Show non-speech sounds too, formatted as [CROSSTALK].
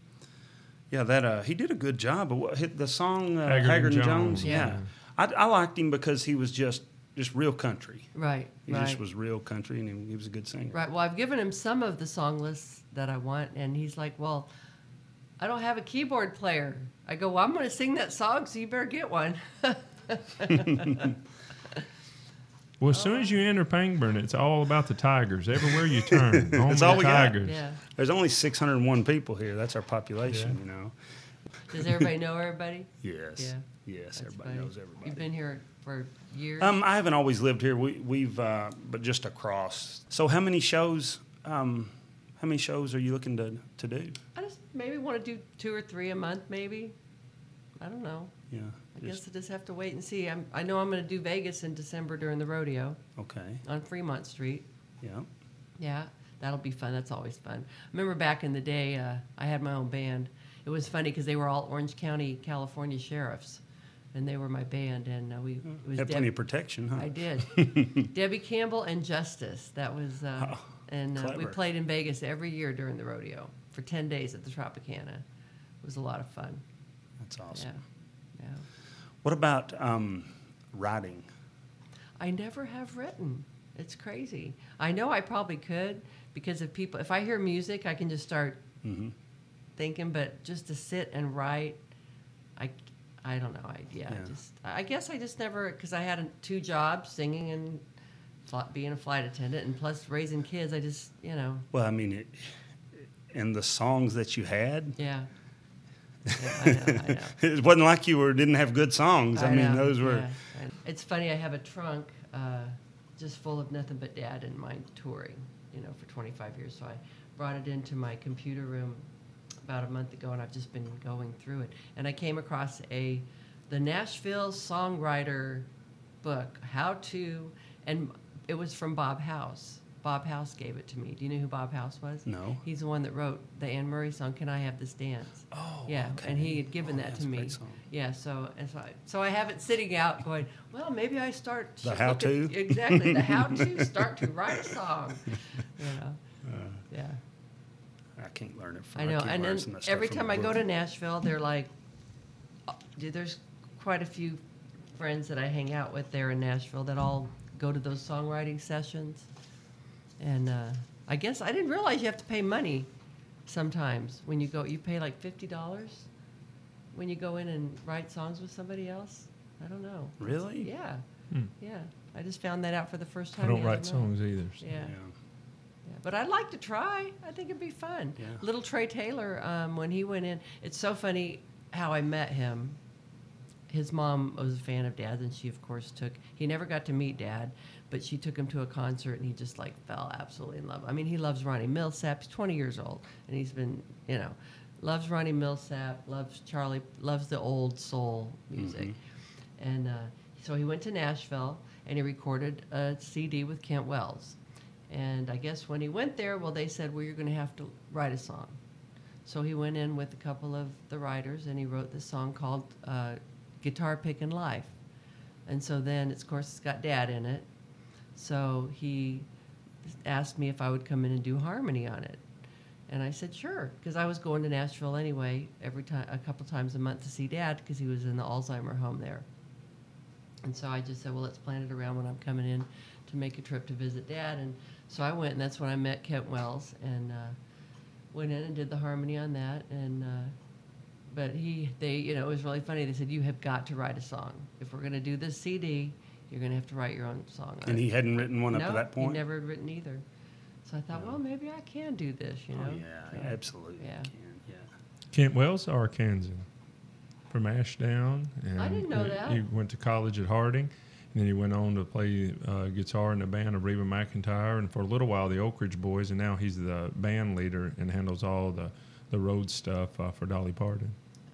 Yeah, that uh, he did a good job. But what, hit the song uh, Haggard and Haggard, and Jones. Jones, Yeah, yeah. I, I liked him because he was just just real country. Right. He right. just was real country, and he, he was a good singer. Right. Well, I've given him some of the song lists that I want, and he's like, "Well, I don't have a keyboard player." I go, "Well, I'm going to sing that song, so you better get one." Well, as soon as you enter Pangburn, it's all about the Tigers. Everywhere [LAUGHS] you turn, home That's of all the we got. Tigers. Yeah. There's only 601 people here. That's our population, you know. Does everybody know everybody? Yes. Yeah. Yes, That's everybody funny. knows everybody. You've been here for years. Um, I haven't always lived here. We, we've, uh, but just across. So, how many shows? Um, how many shows are you looking to, to do? I just maybe want to do two or three a month, maybe. I don't know. Yeah. I just- guess I just have to wait and see. I'm, I know I'm going to do Vegas in December during the rodeo okay. on Fremont Street. Yeah. Yeah, that'll be fun. That's always fun. Remember back in the day, uh, I had my own band. It was funny because they were all Orange County, California sheriffs, and they were my band. And uh, we it was Had Deb- plenty of protection, huh? [LAUGHS] I did. Debbie Campbell and Justice. That was, uh, Oh, and uh, we clever. played in Vegas every year during the rodeo for ten days at the Tropicana. It was a lot of fun. That's awesome. Yeah, yeah. What about um, riding? I never have written. It's crazy. I know I probably could because if people, if I hear music, I can just start thinking. But just to sit and write, I, I don't know. I yeah, Yeah. I just I guess I just never because I had two jobs, singing and fl- being a flight attendant, and plus raising kids. I just you know Well, I mean, it, and the songs that you had, yeah. yeah I know. I know. it wasn't like you were didn't have good songs. I, mean, know, those were. yeah, I know. It's funny. I have a trunk uh, just full of nothing but dad and my touring. You know, for 25 years. So I brought it into my computer room about a month ago, and I've just been going through it. And I came across a the Nashville songwriter book, how to, and it was from Bob House. Bob House gave it to me. Do you know who Bob House was? No. He's the one that wrote the Anne Murray song, "Can I Have This Dance?" Oh, yeah, okay. and he had given Oh, that that's to a great me. song. Yeah, so and so I, so I have it sitting out going, well, maybe I start The should how look at- to? Exactly, the how [LAUGHS] to start to write a song. You know. Uh. yeah. I can't learn it from. I know. keep And learning some then of that stuff every from time the I go book. to Nashville, they're like uh, dude, there's quite a few friends that I hang out with there in Nashville that all go to those songwriting sessions. And uh, I guess I didn't realize you have to pay money sometimes when you go you pay like fifty dollars when you go in and write songs with somebody else. I don't know. Really? Yeah. Hmm. Yeah. I just found that out for the first time. I don't the other write night. songs either. so- Yeah. Yeah, but I'd like to try. I think it'd be fun. Yeah. Little Trey Taylor, um, when he went in, it's so funny how I met him. His mom was a fan of Dad's, and she, of course, took. He never got to meet Dad, but she took him to a concert, and he just like fell absolutely in love. I mean, he loves Ronnie Millsap. He's 20 years old, and he's been, you know, loves Ronnie Millsap, loves Charlie, loves the old soul music, and uh, so he went to Nashville and he recorded a CD with Kent Wells. And I guess when he went there, well, they said, well, you're going to have to write a song. So he went in with a couple of the writers and he wrote this song called uh, Guitar Pickin' Life. And so then, it's, of course, it's got dad in it. So he asked me if I would come in and do harmony on it. And I said, sure, because I was going to Nashville anyway, every time, a couple times a month to see dad because he was in the Alzheimer home there. And so I just said, well, let's plan it around when I'm coming in to make a trip to visit dad. And so I went, and that's when I met Kent Wells and uh, went in and did the harmony on that. And uh, but he, they, you know, it was really funny. They said, you have got to write a song if we're going to do this CD. You're going to have to write your own song. on And it." he hadn't written one up no, to that point. he never had written either. So I thought, well, maybe I can do this, you Oh, know. yeah, So- absolutely. Yeah. Can. Yeah. Kent Wells, Arkansas, from Ashdown. And I didn't know he- that. He went to college at Harding, and then he went on to play uh, guitar in the band of Reba McIntyre, and for a little while the Oak Ridge Boys, and now he's the band leader and handles all the the road stuff uh, for Dolly Parton.